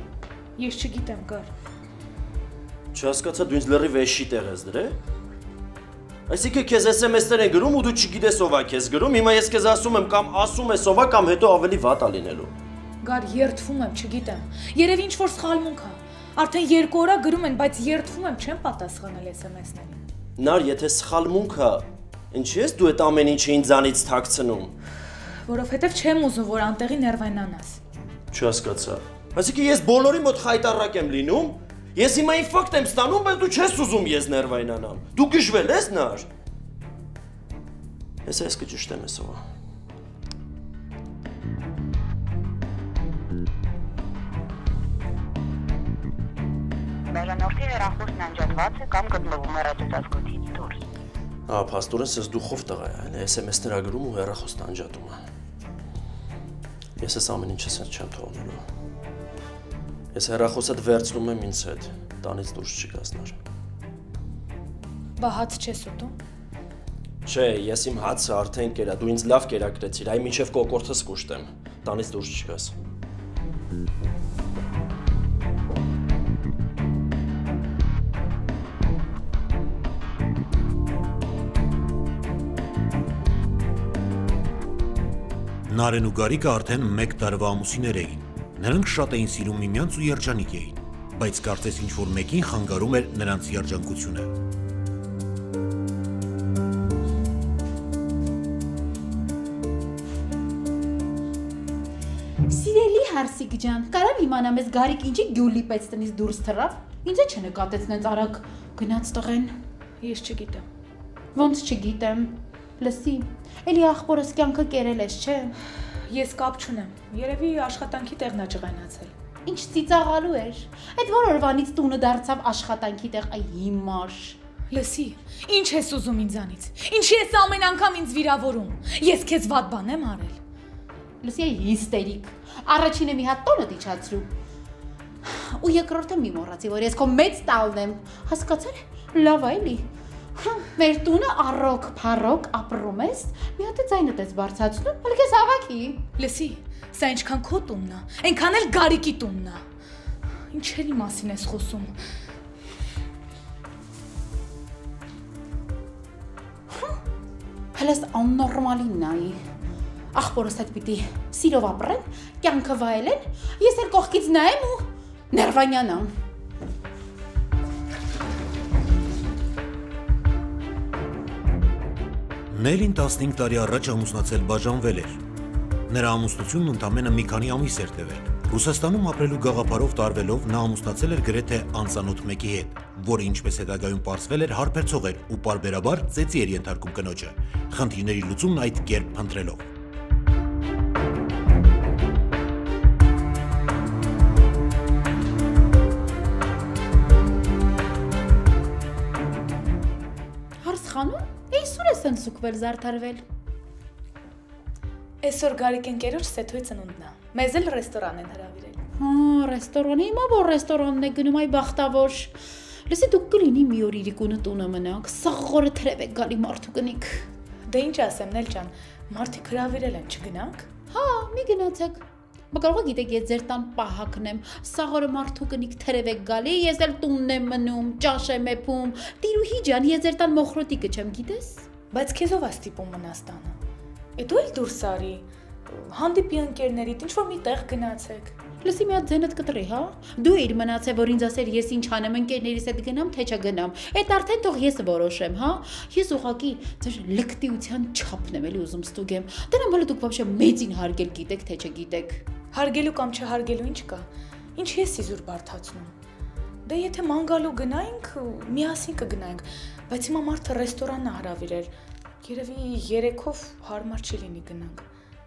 Ես չգիտեմ, կար։ Չհասկացա, դու ինձ լրի վեշի տեղ ես դրե։ Այսինքն քեզ SMS-ներ են գրում ու դու չգիտես ով է քեզ գրում, հիմա ես քեզ ասում եմ կամ ասում ես ով է կամ հետո ավելի վատ է լինելու։ Գար երթվում եմ, չգիտեմ։ Երևի ինչ որ սխալմունք է։ Արդեն երկու օրա գրում են, բայց երթվում եմ, չեմ պատասխանել SMS-ներին։ Նար, եթե սխալմունք է, ինչի՞ ես դու այդ ամեն ինչը ինձանից թաքցնում։ Որովհետև չեմ ուզում, որ անտեղի ներվայնանաս։ Չհասկացա։ Այսինքն ես բոլորի մոտ խայտարակ եմ լինում, Ես հիմա ինֆակտ եմ ստանում, բայց դու չես ուզում ես ներվայնանամ։ Դու գժվել ես նար։ Ես այս կճշտեմ ես ով։ Մելանորթի հեռախոսն անջատված է կամ գտնվում է ռադիոծածկոցից դուրս։ Ահա, փաստորեն սես դուխով տղա է, այլ SMS-ներ ագրում ու հեռախոսն անջատում է։ Ես ես ամեն ինչը սենց չեմ թողնելու։ Ես հեռախոսդ վերցնում եմ ինձ հետ, տանից դուրս չգասնար։ Բա հաց չես ուտում։ Չէ, ես իմ հացը արդեն կերա, դու ինձ լավ կերակրեցիր, այ մինչև կոկորտս կուշտեմ, տանից դուրս չգաս։ Նարեն ու Գարիկը արդեն 1 տարվա ամուսիներ էին։ Նրանք շատ էին սիրում միմյանց ու երջանիկ էին, բայց կարծես ինչ որ մեկին խանգարում էր նրանց երջանկությունը։ Սիրելի Հարսիկ ջան, կարամ իմանամ ես Գարիկ ինչի գյուլի պես տնից դուրս թռավ։ Ինձ է չնկատեցնեց արագ գնաց տղեն։ Ես չգիտեմ։ Ոնց չգիտեմ։ Լսի, էլի ախորս կյանքը կերել ես, չէ։ Ես կապ չունեմ։ Երևի աշխատանքի տեղն է ջղայնացել։ Ինչ ծիծաղալու էր։ Այդ որ օրվանից տունը դարձավ աշխատանքի տեղ, այ հիմար։ Լսի, ինչ ես ուզում ինձանից։ Ինչի ես ամեն անգամ ինձ վիրավորում։ Ես քեզ վատ բան եմ արել։ Լսի է հիստերիկ։ Առաջինը մի հատ տոնը դիչացրու։ Ու երկրորդը մի մոռացի, որ ես քո մեծ տալն եմ։ Հասկացար։ Լավ է, էլի։ Մեր տունը առոք, փառոք ապրում ես, մի հատ է ձայնդ ես բարձացնում, հələ քեզ հավաքի։ Լսի, սա ինչքան քո տունն է, այնքան էլ Գարիկի տունն է։ Ինչերի մասին ես խոսում։ Հəլես աննորմալին նայի։ Ախորս հետ պիտի սիրով ապրեն, կյանքը վայելեն, ես էլ կողքից նայեմ ու ներվանյանամ։ Նելին 15 տարի առաջ ամուսնացել բաժանվել էր։ Նրա ամուսնությունն ընդամենը մի քանի ամիս էր տևել։ Ռուսաստանում ապրելու գաղափարով տարվելով նա ամուսնացել էր գրեթե անծանոթ մեկի հետ, որը ինչպես հետագայում ողջվել էր հարբերցող էր ու parberabar ծեծի էր ենթարկում կնոջը։ Խնդիրների լուծումն այդ կերպ փնտրելով։ այսուր ես են սուկվել զարդարվել։ Այսօր Գարիկ ընկերոջ սեթոյ ծնունդն է։ Մեզ էլ ռեստորան են հրավիրել։ Հա, ռեստորանի, հիմա որ ռեստորանն է գնում, այ բախտավոր։ Լսի դուք կլինի մի օր իրիկունը տունը մնաք, սաղորը թրև եք գալի մարդու կնիկ։ Դե ինչ ասեմ, Նել ջան, մարդիկ հրավիրել են, չգնանք։ Հա, մի գնացեք։ Բա կարող եք գիտեք, ես ձեր տան պահակն եմ, սաղորը մարդու կնիկ թրև եք գալի, ես էլ տունն եմ մնում, ճաշ եմ եփում։ Տիրուհի ջան, ես ձեր տան մոխրոտիկը չեմ, գիտես բայց քեզով է ստիպում մնաս տանը։ Է դու էլ դուրս արի, հանդիպի ընկերներիդ, ինչ որ մի տեղ գնացեք։ Լսի մի հատ ձենդ կտրի, հա։ Դու իր մնացե, որ ինձ ասեր ես ինչ անեմ, ընկերներիս հետ գնամ, թե չգնամ։ Էդ արդեն թող ես որոշեմ, հա։ Ես ուղակի ձեր լկտիության չափն եմ էլի ուզում ստուգեմ։ Դրանք հələ դուք բավական մեծին հարգել գիտեք, թե չգիտեք։ Հարգելու կամ չհարգելու ինչ կա։ Ինչ ես իզուր բարթացնում։ Դե եթե մանգալու գնայինք, միասին կգնայինք բայց հիմա մարդը ռեստորանն է հրավիրել։ Երևի երեքով հարմար չի լինի գնանք։